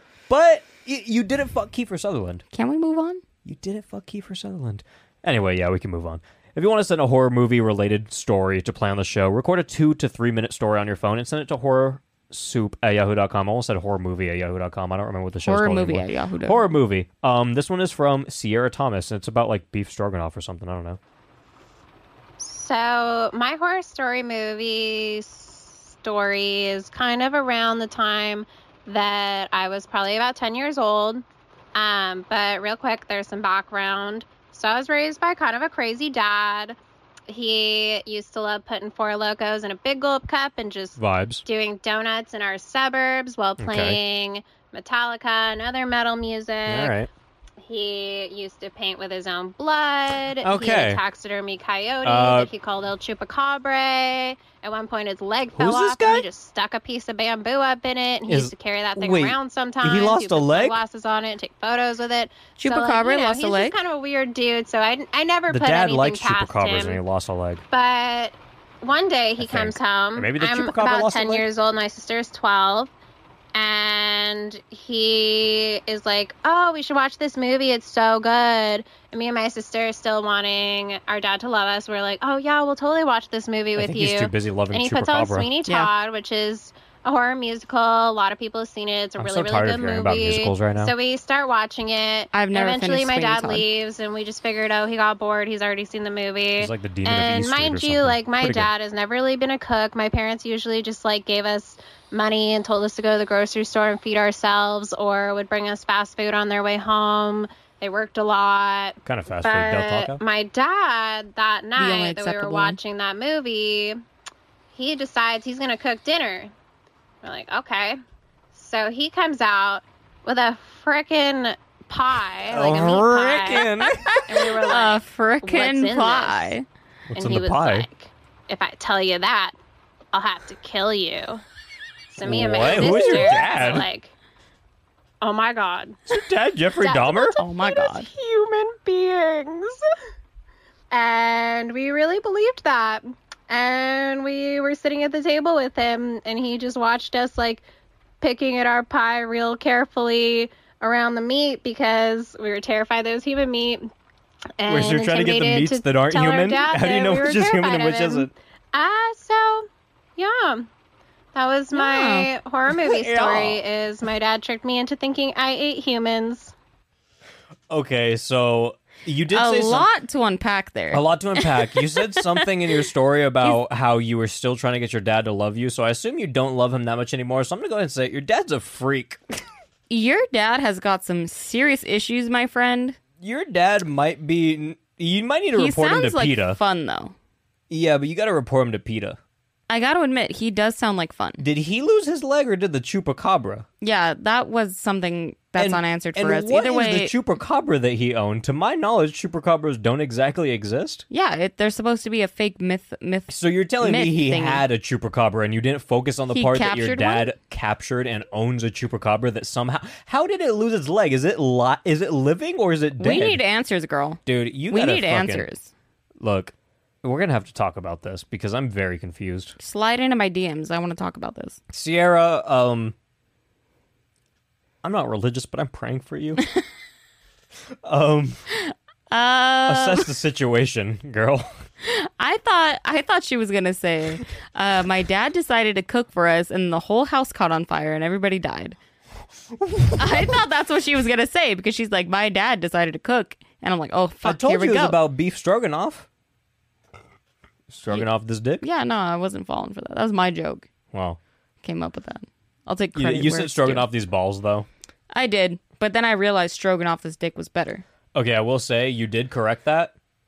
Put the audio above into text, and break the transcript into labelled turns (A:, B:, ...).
A: But y- you didn't fuck Kiefer Sutherland.
B: Can we move on?
A: You didn't fuck Kiefer Sutherland. Anyway, yeah, we can move on. If you want to send a horror movie related story to play on the show, record a two to three minute story on your phone and send it to horror soup at yahoo.com. I almost said horror movie at yahoo.com. I don't remember what the show's
B: Horror
A: called.
B: movie
A: anymore.
B: at yahoo dot com.
A: Horror movie. Um, this one is from Sierra Thomas, and it's about like beef stroganoff or something. I don't know.
C: So, my horror story movie s- story is kind of around the time that I was probably about 10 years old. Um, but, real quick, there's some background. So, I was raised by kind of a crazy dad. He used to love putting four locos in a big gulp cup and just
A: Vibes.
C: doing donuts in our suburbs while playing Metallica and other metal music.
A: All right.
C: He used to paint with his own blood. He had
A: Okay.
C: a taxidermy coyote
A: Uh,
C: that he called El Chupacabra. At one point, his leg
A: Who's
C: fell
A: this
C: off and
A: guy?
C: he just stuck a piece of bamboo up in it. And he
A: Is-
C: used to carry that thing
A: wait,
C: around sometimes.
A: lost
C: He'd
A: a
C: put
A: leg?
C: Glasses on it and take photos with it. So, like,
B: Chupacabra
C: you know,
B: lost a
C: he's
B: leg?
C: Just kind of a weird dude, so I, I never
A: The
C: put
A: dad
C: anything
A: likes
C: past
A: chupacabras
C: him.
A: and he lost a leg.
C: But one day he
A: think.
C: comes home.
A: Maybe the
C: I'm
A: chupacabra
C: about
A: lost a
C: 10
A: leg?
C: years old. My sister's 12. And he is like, Oh, we should watch this movie. It's so good. And me and my sister are still wanting our dad to love us. We're like, Oh, yeah, we'll totally watch this movie
A: I
C: with
A: think
C: you.
A: he's too busy loving
C: and he puts on
A: chupacabra.
C: Sweeney
B: Yeah.
C: Todd, which is a horror musical. A lot of people have seen it. It's a
A: I'm
C: really,
A: so tired
C: really
A: of
C: good
A: hearing
C: movie.
A: about musicals right now.
C: So we start watching it.
B: I've never
C: Eventually,
B: finished
C: my
B: Sweeney
C: dad
B: Todd.
C: leaves, and we just figured, Oh, he got bored. He's already seen the movie
A: He's like the demon of
C: and
A: East Street or
C: mind you
A: something.
C: like my
A: Pretty good.
C: dad has never really been a cook my parents usually just like gave us money and told us to go to the grocery store and feed ourselves or would bring us fast food on their way home they worked a lot
A: Kind of fast food, Del Taco.
C: but my dad that night that we were
B: acceptable one.
C: watching that movie he decides he's gonna cook dinner we're like okay so he comes out with a frickin' pie like a meat pie and we were
B: A
C: like What's in
B: frickin'
C: this?
B: pie.
A: What's
C: and
A: in
C: he
A: the
C: was
A: pie?
C: like, "If I tell you that, I'll have to kill you." So me and my
A: What? Who is your
C: sister
A: dad?
C: were like, "Oh my god,
A: Dad Jeffrey Dahmer?
B: Oh my god.
C: human beings!" And we really believed that. And we were sitting at the table with him, and he just watched us like picking at our pie real carefully around the meat because we were terrified that it was human meat. And
A: Wait, so you're trying to get the
C: intimidated
A: meats that aren't
C: tell our
A: human?
C: dad
A: How do you
C: that
A: know
C: we were
A: which is human
C: terrified
A: and
C: of
A: which
C: him.
A: isn't?
C: Ah, so yeah. That was my horror movie story. Is my dad tricked me into thinking I ate humans?
A: Okay, so You did
B: a
A: say some-
B: lot to unpack there.
A: a lot to unpack. You said something in your story about how you were still trying to get your dad to love you. So I assume you don't love him that much anymore. So I'm gonna go ahead and say your dad's a freak.
B: Your dad has got some serious issues, my friend.
A: Your dad might be. You might need to
B: He
A: report him
B: sounds
A: to
B: like
A: PETA.
B: fun though.
A: yeah, but you got to report him to PETA.
B: I got to admit, he does sound like fun.
A: Did he lose his leg or did the chupacabra?
B: Yeah, that was something that's
A: And-
B: unanswered
A: and
B: for us.
A: what
B: Either
A: is
B: way,
A: the chupacabra that he owned? To my knowledge, chupacabras don't exactly exist.
B: yeah, it, there's supposed to be a fake myth. Myth.
A: So you're telling me
B: Myth
A: he
B: thingy.
A: had a chupacabra and you didn't focus on the
B: He
A: part that your
B: captured
A: dad captured and owns a chupacabra that somehow How did it lose its leg? Is it li- is it living or is it dead?
B: we need answers, girl.
A: Dude, you
B: we
A: gotta
B: need
A: fucking-
B: answers.
A: Look, we're going to have to talk about this because I'm very confused.
B: Slide into my DMs. I want to talk about this.
A: Sierra, um, I'm not religious, but I'm praying for you. um,
B: Uh,
A: assess the situation, girl.
B: I thought I thought she was gonna say, uh, "My dad decided to cook for us, and the whole house caught on fire, and everybody died." I thought that's what she was gonna say because she's like, "My dad decided to cook," and I'm like, "Oh
A: I
B: fuck,
A: told
B: here
A: you
B: we
A: it was
B: go."
A: about beef stroganoff. Stroganoff this dick?
B: yeah, no, I wasn't falling for that. That was my joke.
A: Wow.
B: Came up with that. I'll take
A: You,
B: credit.
A: you
B: where
A: said
B: it's due.
A: stroganoff these balls, though.
B: I did, but then I realized stroganoff this dick was better.
A: Okay, I will say you did correct that,